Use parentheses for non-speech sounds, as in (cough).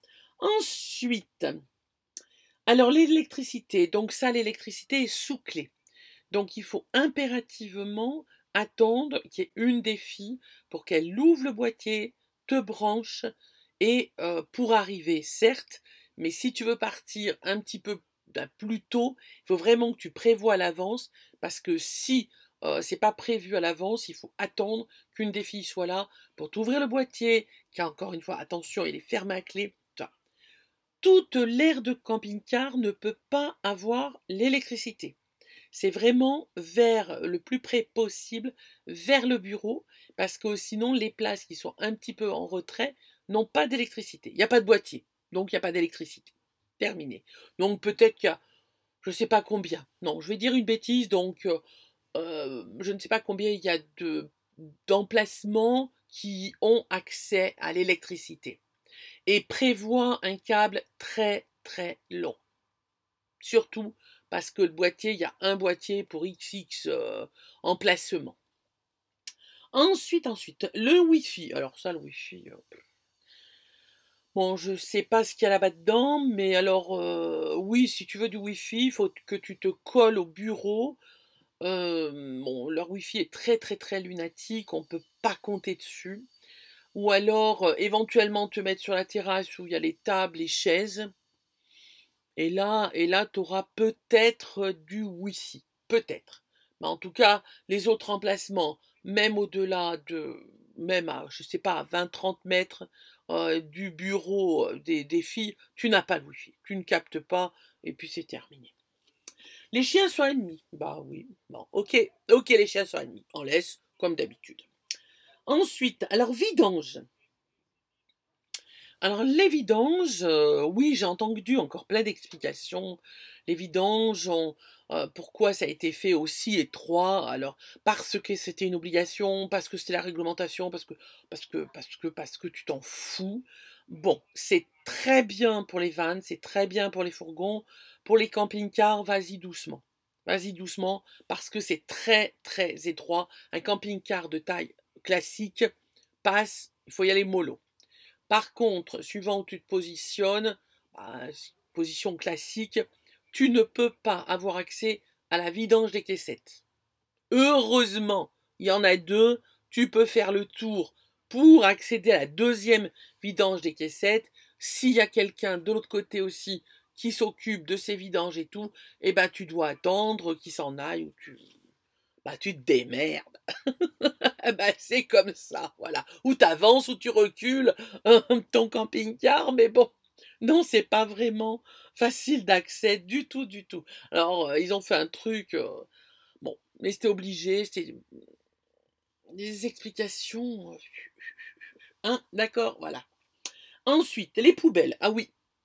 Ensuite, alors l'électricité, donc ça l'électricité est sous clé. Donc il faut impérativement attendre qu'il y ait une des filles pour qu'elle ouvre le boîtier, te branche et euh, pour arriver, certes, mais si tu veux partir un petit peu ben, plus tôt, il faut vraiment que tu prévois à l'avance parce que si euh, c'est pas prévu à l'avance, il faut attendre qu'une des filles soit là pour t'ouvrir le boîtier, qui encore une fois, attention, il est fermé à clé. Toute l'aire de camping-car ne peut pas avoir l'électricité. C'est vraiment vers le plus près possible, vers le bureau, parce que sinon les places qui sont un petit peu en retrait n'ont pas d'électricité. Il n'y a pas de boîtier, donc il n'y a pas d'électricité. Terminé. Donc peut-être qu'il y a, je ne sais pas combien. Non, je vais dire une bêtise, donc euh, euh, je ne sais pas combien il y a de d'emplacements qui ont accès à l'électricité et prévoit un câble très très long. Surtout parce que le boîtier, il y a un boîtier pour XX euh, emplacements. Ensuite, ensuite, le Wi-Fi. Alors ça, le Wi-Fi. Euh, bon, je sais pas ce qu'il y a là-bas dedans, mais alors euh, oui, si tu veux du Wi-Fi, il faut que tu te colles au bureau. bon, leur Wi-Fi est très très très lunatique, on peut pas compter dessus. Ou alors éventuellement te mettre sur la terrasse où il y a les tables, les chaises. Et là, et tu auras peut-être du Wi-Fi. Peut-être. Mais en tout cas, les autres emplacements, même au-delà de, même à, je sais pas, à 20-30 mètres euh, du bureau euh, des, des, filles, tu n'as pas de Wi-Fi. Tu ne captes pas, et puis c'est terminé. Les chiens sont ennemis. Bah oui. Bon, ok, ok, les chiens sont ennemis. On laisse, comme d'habitude. Ensuite, alors vidange. Alors les vidanges, euh, oui, j'ai entendu encore plein d'explications. Les vidanges, euh, pourquoi ça a été fait aussi étroit Alors parce que c'était une obligation, parce que c'était la réglementation, parce que parce que parce que parce que tu t'en fous. Bon, c'est très bien pour les vannes, c'est très bien pour les fourgons, pour les camping-cars, vas-y doucement. Vas-y doucement parce que c'est très très étroit. Un camping-car de taille classique passe, il faut y aller mollo. Par contre, suivant où tu te positionnes, bah, position classique, tu ne peux pas avoir accès à la vidange des caissettes. Heureusement, il y en a deux, tu peux faire le tour pour accéder à la deuxième vidange des caissettes. S'il y a quelqu'un de l'autre côté aussi qui s'occupe de ces vidanges et tout, eh ben tu dois attendre qu'il s'en aille ou tu bah tu te démerdes. (laughs) bah c'est comme ça, voilà. Ou t'avances ou tu recules (laughs) ton camping-car, mais bon, non, c'est pas vraiment facile d'accès du tout, du tout. Alors, euh, ils ont fait un truc, euh, bon, mais c'était obligé, c'était des explications. Euh, hein, d'accord, voilà. Ensuite, les poubelles. Ah oui,